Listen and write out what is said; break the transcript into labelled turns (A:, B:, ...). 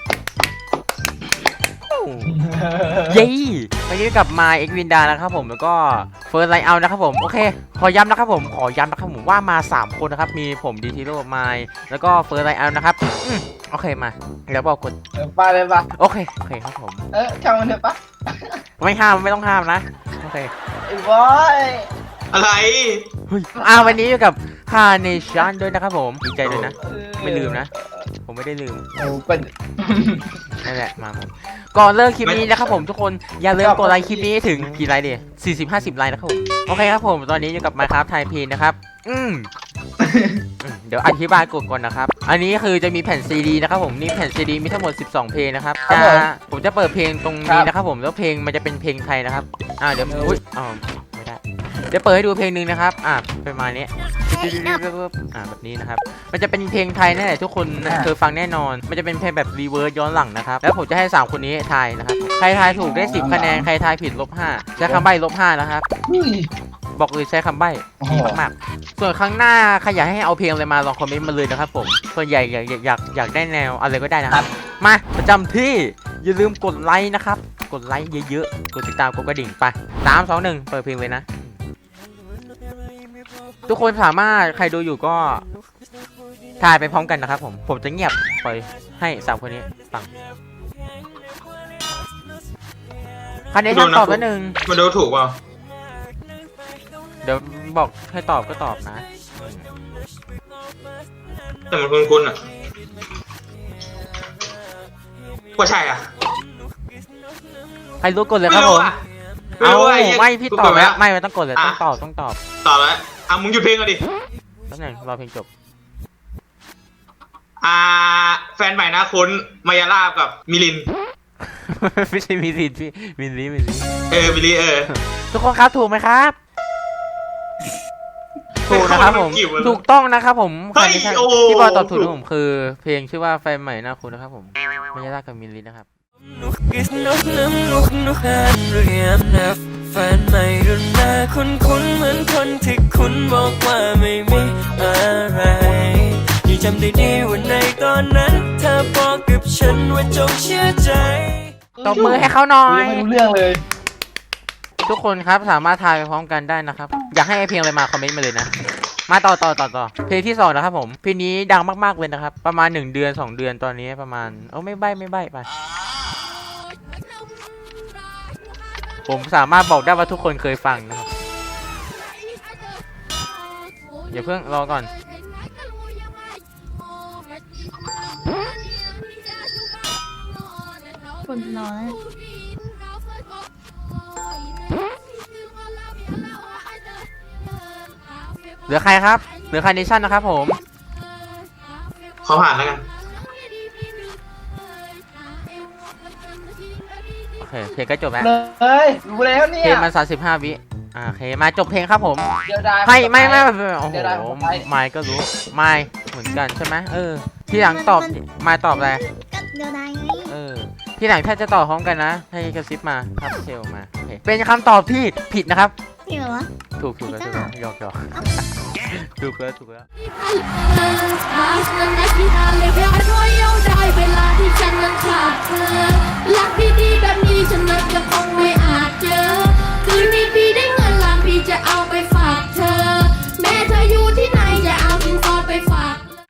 A: เย้วันนี้กับ My X Winda นะครับผมแล้วก็ First Light Out นะครับผมโอเค ขอย้ำนะครับผมขอย้ำนะครับผมว่ามา 3 คนนะครับ มีผมดีทีโร่ My แล้วก็ First Light Out นะครับอืมโอเคมา แล้วบอกกด
B: เออไปเลยปะ
A: โอเคโอเคครับผม
B: เออช่างมันเถอะปะ
A: ไม่ห้ามไม่ต้องห้ามนะโอเค
B: ไอ้บอย
C: อะไร
A: เฮ้ยอ่าวันนี้อยู่กับ Carnation ด้วยนะครับผมดีใจด้วยนะ ไม่ลืมนะ ผมไม่ได้ลืม
B: โอ้เป็น
A: นั่นแหละมาผมก่อนเลิกคลิปนี้นะครับผมทุกคนอย่าลืมกดไลค์คลิปนี้ให้ถึงกี่ไลค์ดิ40 50 ไลค์นะครับผมโอเคครับผมตอนนี้อยู่กับ Minecraft Thai p นะครับ อืมอืม เดี๋ยวอธิบายกฎก่อนนะครับ อันนี้คือจะมีแผ่นซีดีนะครับผมนี่แผ่นซีดีมีทั้งหมด 12 เพลงนะครับจะผมจะเปิดเพลงตรงนี้นะครับผมแล้วเพลงมันจะเป็นเพลงไทยนะครับอ่าเดี๋ยวอุ้ยอ๋อไม่ได้เดี๋ยวเปิดให้ดูเพลงหนึ่งนะครับ อ่าประมาณนี้อ่าแบบนี้นะครับ มันจะเป็นเพลงไทยแน่แหละทุกคนเคยฟังแน่นอน มันจะเป็นเพลงแบบรีเวิร์สย้อนหลังนะครับ แล้วผมจะให้3คนนี้ทายนะครับใครทายถูกได้ 10 คะแนนใครทายผิดลบ5ใช้คำใบ้ลบ5นะครับ
B: อุ้ย
A: บอกเลยใช้คำใบ้
B: โอ้โห
A: ดีมากๆ ส่วนครั้งหน้าใครอยากให้เอาเพลงอะไรมาลองคอมเมนต์มาเลยนะครับผม ส่วนใหญ่อยากอยากอยากอยากได้แนวอะไรก็ได้นะครับ มาประจำที่อย่าลืมกดไลค์นะครับ กดไลค์เยอะๆ กดติดตามกดกระดิ่งไปสามสองหนึ่งเปิดเพลงเลยนะ ทุกคนสามารถใครดูอยู่ก็ถ่ายไปพร้อมกันนะครับผม ผมจะเงียบปล่อยให้สาวคนนี้ฟังคันนี้ท่านตอบแล้วหนึ่ง
C: มันดูถูกเปล่า
A: เดี๋ยวบอกให้ตอบก็ตอบนะ
C: แต่มันคุ้นๆอะว่าใช่อะ
A: ใครรู้กดเลยครับผม
C: อะไม่
A: เอา
C: รู้อะอ้เหี้ย
A: ไม่พี่
C: กู
A: ตอบ
C: กด
A: แล้ว
C: ไไม่
A: ไม่ต้องกดเลยต้องตอบต้องตอบ
C: ตอบแล้วอะมึงหยุดเพลงก่อนดิ
A: แป๊บหนึงรอเพลงจบ
C: อ่า แฟนใหม่นะคุณมายาลาบกับมิลิน
A: ไม่ใช่มิลินพี่มิลลีมิลลี
C: เออมิลิเออ
A: ทุกคนครับถูกไหมครับ ถูกนะครับผม
C: มันกี่วัน
A: ถูกต้องนะครับผม
C: เฮ้ย
A: ใครไม่ใช่
C: โอ้โห
A: ที่บอยตอบถูกนะผมคือ เพลงชื่อว่าแฟนใหม่หน้าคุณนะครับผมไม่ใช่รักกับมิลลีนะครับ
D: Nog is nog nem nog nog aan เรียมนับแฟนใหม่รุ่นหน้าคุ้นคุ้นๆเหมือนคนที่คุณบอกว่าไม่มีอะไรยังจำได้ดีว่าในตอนนั้นเธอบอกกับฉันว่าจงเชื่อใจ
A: ตบมือให้เขาหน่อ
B: กู
A: ย
B: ยังไม่รู้เรื่องเลย
A: ทุกคนครับสามารถทายไปพร้อมกันได้นะครับ อยากให้ไอเพลงอะไรมาคอมเมนต์มาเลยนะ มาต่อต่อต่อต่อเพลงที่สองนะครับผมเพลงนี้ดังมากๆเลยนะครับ ประมาณหนึ่งเดือนสองเดือนตอนนี้ประมาณเออไม่ใบไม่ใบไป ผมสามารถบอกได้ว่าทุกคนเคยฟังนะครับอย่าเพิ่งรอก่อน
E: คนน้อย
A: เหลือใครครับ เหลือใครเนชั่นนะครับผม
C: เขาผ่านแล้วกัน
A: โอเคเพลงก็จบแล้ว
B: เลยรู้แล้วเนี่
A: เพ
B: ย
A: ลงมันสามสิบห้าวิอ่าโอเค มาจบเพลงครับผม
B: เดี๋ยวได้
A: ไม่ไม่ไม่ไม่โอ้โห
B: เดี๋ยวได้ผมไป
A: ไม่ก็รู้ไม่เหมือนกันใช่ไหมเออ ที่หลังตอบไม่ตอบอะไร
E: ก็เดียวดายไง
A: เออที่หลังถ้าจะตอบพร้อมกันนะ ให้กระซิบมาครับเชลมาโอเคเป็นคำตอบที่ผิดนะครับ
E: นี่เหรอวะ
A: ถูกถูกแล้วถูกแล้วหยอกหยอกถูกแล้วถูกแล้ว
F: อาสนั้นนะที่นาเลยแค่น้อยเอาได้เวลาที่ฉันนั้นขาดเธอรักดีๆแบบนี้ฉันนั้นจะคงไม่อาจเจอ คืนนี้พี่ได้เงินล้านพี่จะเอาไปฝากเธอ แม่เธออยู่ที่ไหนจะเอาสินสอดไปฝาก